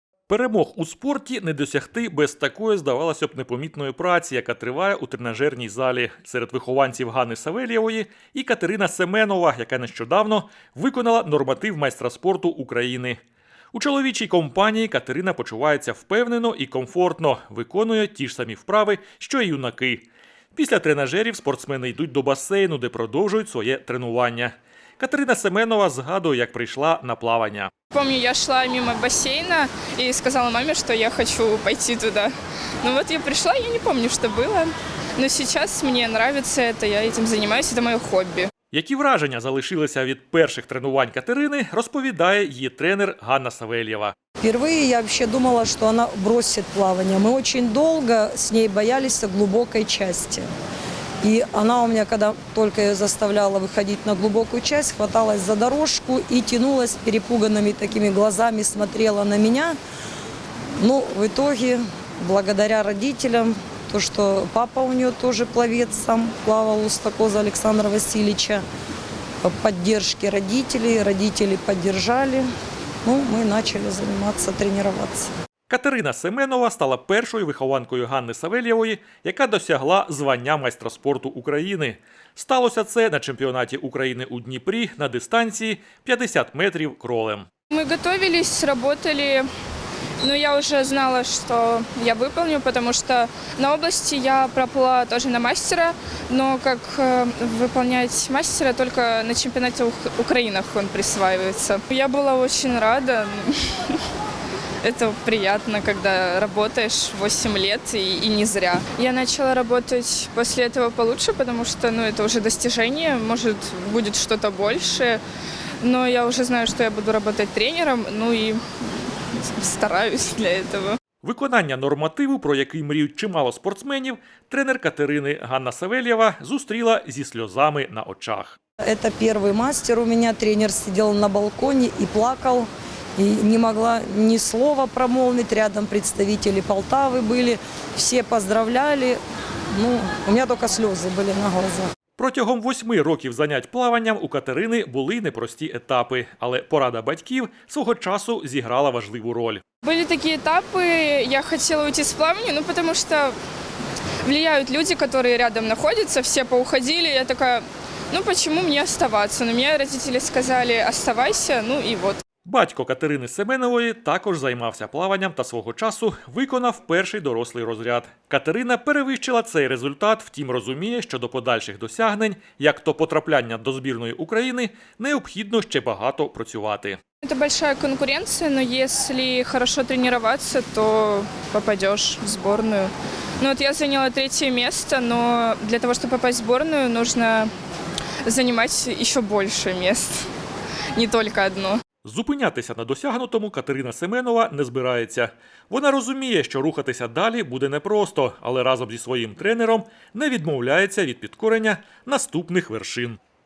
Перемог у спорті не досягти без такої, здавалося б, непомітної праці, яка триває у тренажерній залі серед вихованців Ганни Савельєвої і Катерина Семенова, яка нещодавно виконала норматив майстра спорту України. У чоловічій компанії Катерина почувається впевнено і комфортно, виконує ті ж самі вправи, що й юнаки. Після тренажерів спортсмени йдуть до басейну, де продовжують своє тренування. Катерина Семенова згадує, як прийшла на плавання. Помню, я йшла мимо басейна і сказала мамі, що я хочу пойти туди. Ну от я прийшла, я не пам'ятаю, що було. Ну зараз мені подобається це, я цим займаюся, це моє хобі. Які враження залишилися від перших тренувань Катерини, розповідає її тренер Ганна Савельєва. Впервые я вообще думала, что она бросит плавание. Мы очень долго с ней боялись глубокой части. И она у меня, когда только ее заставляла выходить на глубокую часть, хваталась за дорожку и тянулась перепуганными такими глазами, смотрела на меня. Ну, в итоге, благодаря родителям, то, что папа у нее тоже пловец сам плавал у Стакоза Александра Васильевича, по поддержке родителей, родители поддержали. Ну, мы начали заниматься, тренироваться. Катерина Семенова стала першою вихованкою Ганни Савельєвої, яка досягла звання майстра спорту України. Сталося це на чемпіонаті України у Дніпрі на дистанції 50 метрів кролем. Ми готувалися, працювали. Ну, я вже знала, що я выполню, тому що на області я пропала теж на мастера, але як е, выполнять мастера тільки на чемпіонаті України він присваивается. Я була дуже рада. Это приятно, когда работаешь 8 лет и, и не зря. Я начала работать после этого получше, потому что ну, это уже достижение, может, будет что-то больше. Но я уже знаю, что я буду работать тренером, ну и стараюсь для этого. Виконання нормативу, про який мріють чимало спортсменів, тренер Катерини Ганна Савельєва зустріла зі сльозами на очах. Это первый мастер у меня. Тренер сидел на балконе и плакал и не могла ни слова промолвить. Рядом представители Полтавы были, все поздравляли. Ну, у меня только сльози були на глазах. Протягом восьми років занять плаванням у Катерини були непрості етапи, але порада батьків свого часу зіграла важливу роль. Були такі етапи, я хотіла уйти з плавання, ну тому що влияють люди, які рядом знаходяться, всі поуходили. Я така, ну чому мені оставатися? Ну, мені батьки сказали, оставайся, ну і от. Батько Катерини Семенової також займався плаванням та свого часу виконав перший дорослий розряд. Катерина перевищила цей результат, втім розуміє, що до подальших досягнень, як то потрапляння до збірної України, необхідно ще багато працювати. Это большая конкуренция, но если хорошо тренироваться, то попадешь в сборную. Ну вот я заняла третье место, но для того, чтобы попасть в сборную, нужно занимать еще больше мест, не только одно. Зупинятися на досягнутому Катерина Семенова не збирається. Вона розуміє, що рухатися далі буде непросто, але разом зі своїм тренером не відмовляється від підкорення наступних вершин.